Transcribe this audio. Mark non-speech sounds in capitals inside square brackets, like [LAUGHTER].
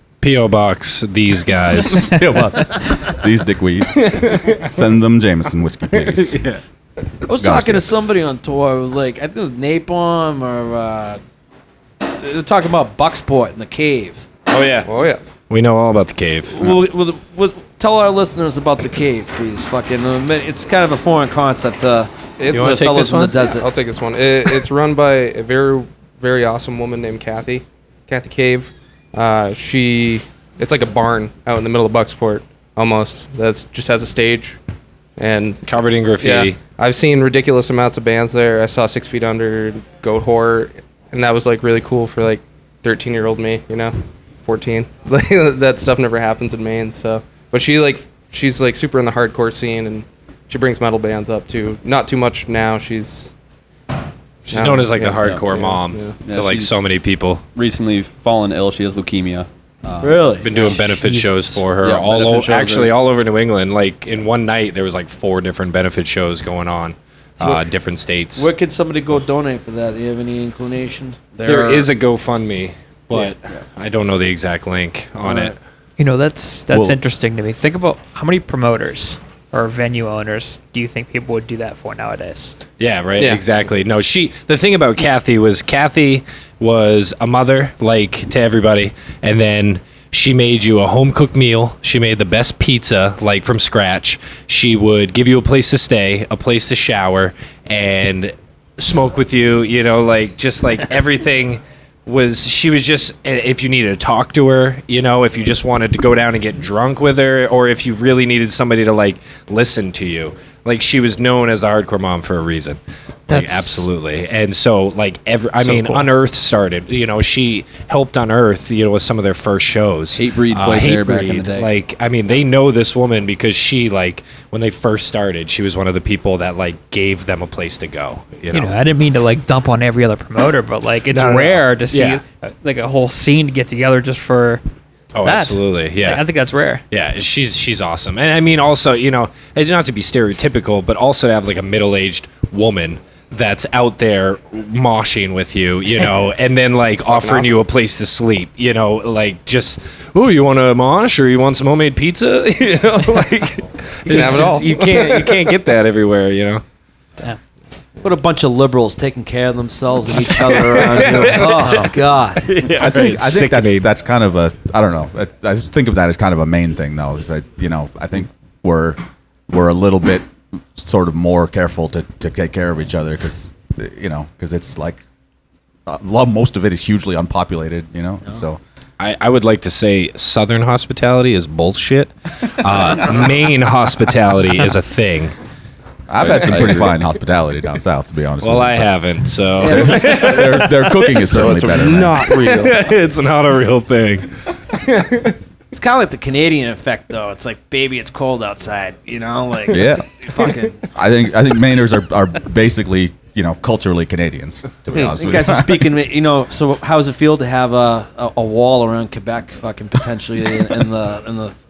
P.O. Box, these guys. [LAUGHS] Yeah, well, these dickweeds. Send them Jameson whiskey, please. [LAUGHS] I was Gotta talking to somebody on tour. It was like I think it was Napalm or uh, they're talking about Bucksport in the cave. oh, yeah. Oh yeah. We know all about the cave. Well, well, well, tell our listeners about the cave, please. Fucking, uh, it's kind of a foreign concept. Uh, It's, You wanna take this one? the desert. I'll take this one. It, it's run by a very, very awesome woman named Kathy, Kathy Cave. Uh, she, it's like a barn out in the middle of Bucksport, almost. That's just has a stage, and Covered in graffiti. yeah, I've seen ridiculous amounts of bands there. I saw Six Feet Under, Goatwhore, and that was like really cool for like 13 year old me, you know, 14. [LAUGHS] Like that stuff never happens in Maine. So, but she like she's like super in the hardcore scene, and she brings metal bands up too. Not too much now. She's She's Yeah. known as like Yeah. the hardcore Yeah. mom Yeah. Yeah, to like so many people. Recently fallen ill. She has leukemia. Uh, really? Been doing benefit shows for her Yeah, all benefit over, actually are- all over New England. Like in one night, there was like four different benefit shows going on, uh, different states. Where can somebody go donate for that? Do you have any inclination? there are- is a GoFundMe, but I don't know the exact link on Alright. it. You know, that's that's Well- interesting to me. Think about how many promoters or venue owners do you think people would do that for nowadays? Yeah, right. Yeah. Exactly. No, she. The thing about Kathy was Kathy was a mother, like to everybody, and then She made you a home cooked meal. She made the best pizza, like from scratch. She would give you a place to stay, a place to shower, and smoke with you. You know, like just like everything was. She was just. Eh, if you needed to talk to her, you know, if you just wanted to go down and get drunk with her, or if you really needed somebody to like listen to you, like she was known as the hardcore mom for a reason. Like, That's- absolutely. And so, like, every, I So mean, cool. Unearth started, you know, she helped Unearth, you know, with some of their first shows. Uh, Hatebreed played there back in the day. Like, I mean, they know this woman because she, like, when they first started, she was one of the people that, like, gave them a place to go, you know? You know, I didn't mean to like dump on every other promoter, but like it's No, no, no. rare to see Yeah. uh, like a whole scene to get together just for. Oh, that. absolutely. Yeah. I think that's rare. Yeah, she's she's awesome, and I mean also you know not to be stereotypical, but also to have like a middle aged woman that's out there moshing with you, you [LAUGHS] know, and then like offering you a place to sleep, you know, like just oh you want a mosh or you want some homemade pizza, [LAUGHS] you know, like you have it all. You can't you can't get that everywhere, you know. Damn. What a bunch of liberals taking care of themselves and each other around here. [LAUGHS] Oh God. [LAUGHS] I think. I think that's that's kind of a I don't know. I, I just think of that as kind of a Maine thing though. Is that you know I think we're we're a little bit sort of more careful to, to take care of each other because you know because it's like uh, most of it is hugely unpopulated. You know, so I, I would like to say Southern hospitality is bullshit. Uh, [LAUGHS] Maine hospitality is a thing. I've had some pretty [LAUGHS] fine hospitality down south to be honest. Well, with I you. haven't, so [LAUGHS] their, their cooking is [LAUGHS] certainly it's better. man. not real. it's not a real thing. It's kind of like the Canadian effect, though. It's like, baby, it's cold outside. You know, like Yeah, fucking. I think I think Mainers are, are basically you know culturally Canadians to be honest You with guys you. are speaking, you know. So, how does it feel to have a, a, a wall around Quebec, fucking potentially in, in the in the